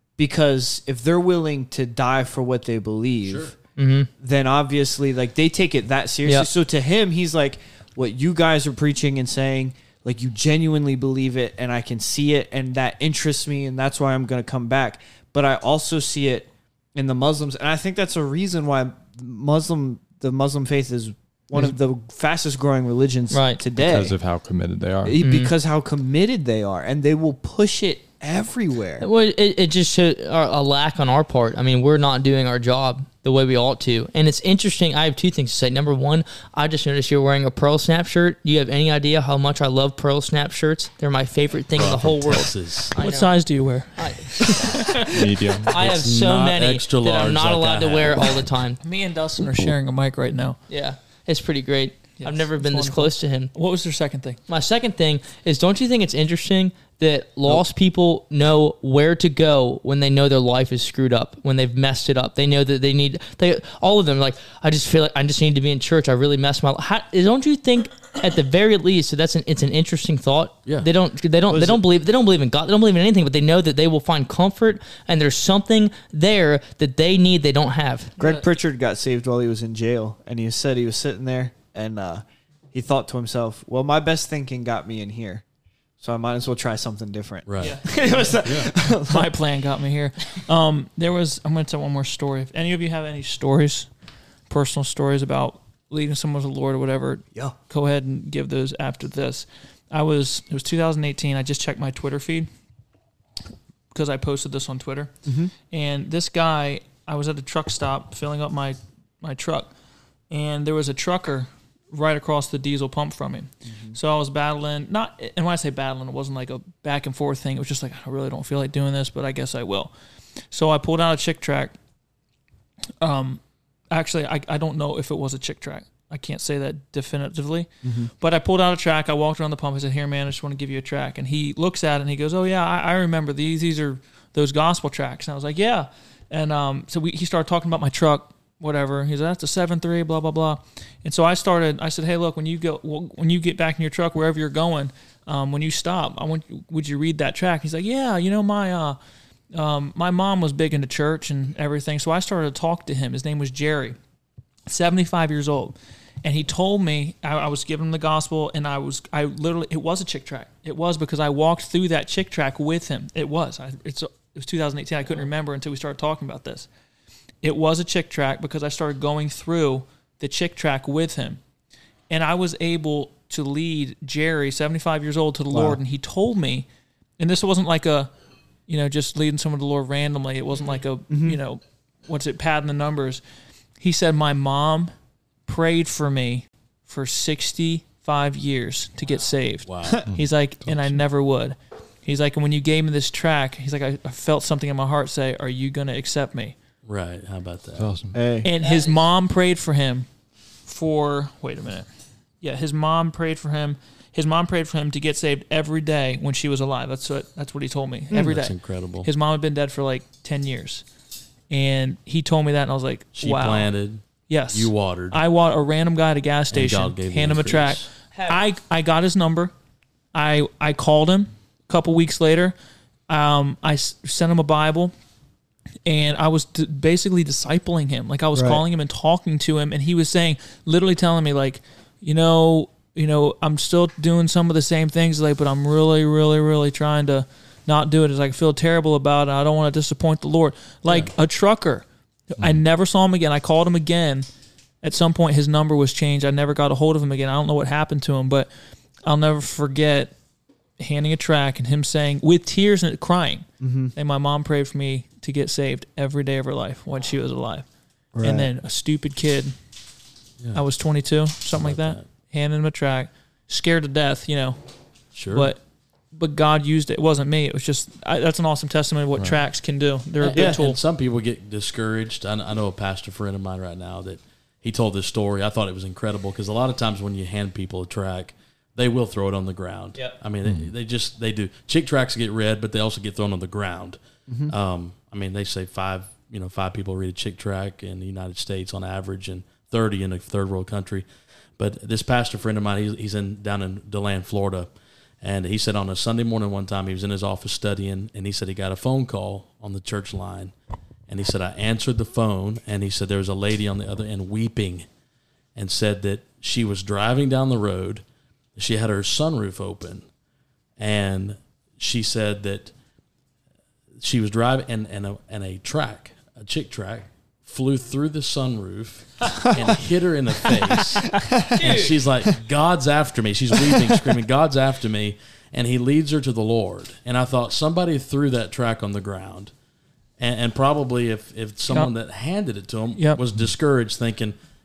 because if they're willing to die for what they believe, then obviously like they take it that seriously. Yeah. So to him, he's like, what you guys are preaching and saying, like you genuinely believe it, and I can see it, and that interests me, and that's why I'm gonna come back. But I also see it in the Muslims, and I think that's a reason why Muslim the Muslim faith is one of the fastest growing religions Right. today because of how committed they are. Eh, because how committed they are, and they will push it everywhere. Well, it, it just showed a a lack on our part. I mean, we're not doing our job the way we ought to. And it's interesting. I have two things to say. Number one, I just noticed you're wearing a Pearl Snap shirt. Do you have any idea how much I love Pearl Snap shirts? They're my favorite thing in the whole world. What know. size do you wear? I, Medium. I have It's so not many extra that I'm not like allowed I to have. wear all the time. Me and Dustin are sharing a mic right now. Yeah, it's pretty great. Yes, I've never been this wonderful. close to him. What was their second thing? My second thing is don't you think it's interesting that lost people know where to go when they know their life is screwed up, when they've messed it up. They know that they need they all of them like I just feel like I just need to be in church. I really messed my how, don't you think at the very least so that's an it's an interesting thought. Yeah. They don't they don't they don't believe they don't believe in God. They don't believe in anything, but they know that they will find comfort and there's something there that they need they don't have. Greg Pritchard got saved while he was in jail, and he said he was sitting there and uh, he thought to himself, "Well, my best thinking got me in here." So I might as well try something different. Right. Yeah. It was- My plan got me here. Um, there was. I'm going to tell one more story. If any of you have any stories, personal stories about leading someone to the Lord or whatever, Yeah. go ahead and give those after this. I was. It was 2018. I just checked my Twitter feed because I posted this on Twitter, and this guy. I was at a truck stop filling up my my truck, and there was a trucker right across the diesel pump from me. So I was battling, not, and when I say battling, it wasn't like a back and forth thing. It was just like, I really don't feel like doing this, but I guess I will. So I pulled out a chick tract. Um, actually, I, I don't know if it was a chick tract. I can't say that definitively, but I pulled out a tract. I walked around the pump. I said, "Here, man, I just want to give you a tract." And he looks at it and he goes, "Oh yeah, I, I remember these. These are those gospel tracts." And I was like, "Yeah." And um, so we, he started talking about my truck, whatever. He's like, "That's a seven three, blah blah blah." And so I started. I said, "Hey, look, when you go, when you get back in your truck, wherever you're going, um, when you stop, I want, would you read that tract?" He's like, "Yeah, you know my." Uh, um, my mom was big into church and everything, so I started to talk to him. His name was Jerry, 75 years old, and he told me I, I was giving him the gospel, and I was I literally it was a chick tract. It was because I walked through that chick tract with him. It was. It's it was 2018. I couldn't remember until we started talking about this. It was a chick tract because I started going through the chick tract with him, and I was able to lead Jerry, 75 years old, to the Lord, and he told me, and this wasn't like a you know, just leading someone to the Lord randomly. It wasn't like a, mm-hmm. you know, what's it, padding the numbers. He said, My mom prayed for me for 65 years to get saved. Wow. He's like, and I never would. He's like, and when you gave me this tract, he's like, I, I felt something in my heart say, Are you going to accept me? Right. How about that? Awesome. Hey. And his mom prayed for him for, wait a minute. Yeah, his mom prayed for him. His mom prayed for him to get saved every day when she was alive. That's what that's what he told me. Every day. That's incredible. His mom had been dead for like 10 years. And he told me that, and I was like, she wow. planted. Yes. You watered. I want a random guy at a gas and station, God gave hand you him a the tract. fruits. I, I got his number. I I called him a couple weeks later. Um, I s- sent him a Bible, and I was d- basically discipling him. Like I was Right. calling him and talking to him, and he was saying, literally telling me, like, you know, you know, I'm still doing some of the same things, like, but I'm really, really, really trying to not do it. It's like I feel terrible about it. I don't want to disappoint the Lord. Like a trucker, I mm. never saw him again. I called him again. At some point, his number was changed. I never got a hold of him again. I don't know what happened to him, but I'll never forget handing a tract and him saying with tears and crying, mm-hmm. and my mom prayed for me to get saved every day of her life when she was alive. Right. And then a stupid kid, I was 22, something like that, that. handing him a tract, scared to death, you know, Sure. but but God used it. It wasn't me. It was just I, that's an awesome testimony of what Right. tracts can do. They're a And- good and, tool. and some people get discouraged. I, I know a pastor friend of mine right now that he told this story. I thought it was incredible because a lot of times when you hand people a tract, they will throw it on the ground. Yep. I mean, they, they just they do. Chick tracts get read, but they also get thrown on the ground. Um, I mean, they say five you know five people read a chick tract in the United States on average, and thirty in a third world country. But this pastor friend of mine, he's, he's in down in DeLand, Florida, and he said on a Sunday morning one time he was in his office studying, and he said he got a phone call on the church line, and he said I answered the phone, and he said there was a lady on the other end weeping, and said that she was driving down the road, she had her sunroof open, and she said that she was driving and and a, and a tract, a chick tract, flew through the sunroof and hit her in the face. and she's like, "God's after me." She's weeping, screaming, "God's after me!" And he leads her to the Lord. And I thought somebody threw that tract on the ground, and, and probably if if someone that handed it to him Yep. was discouraged, thinking,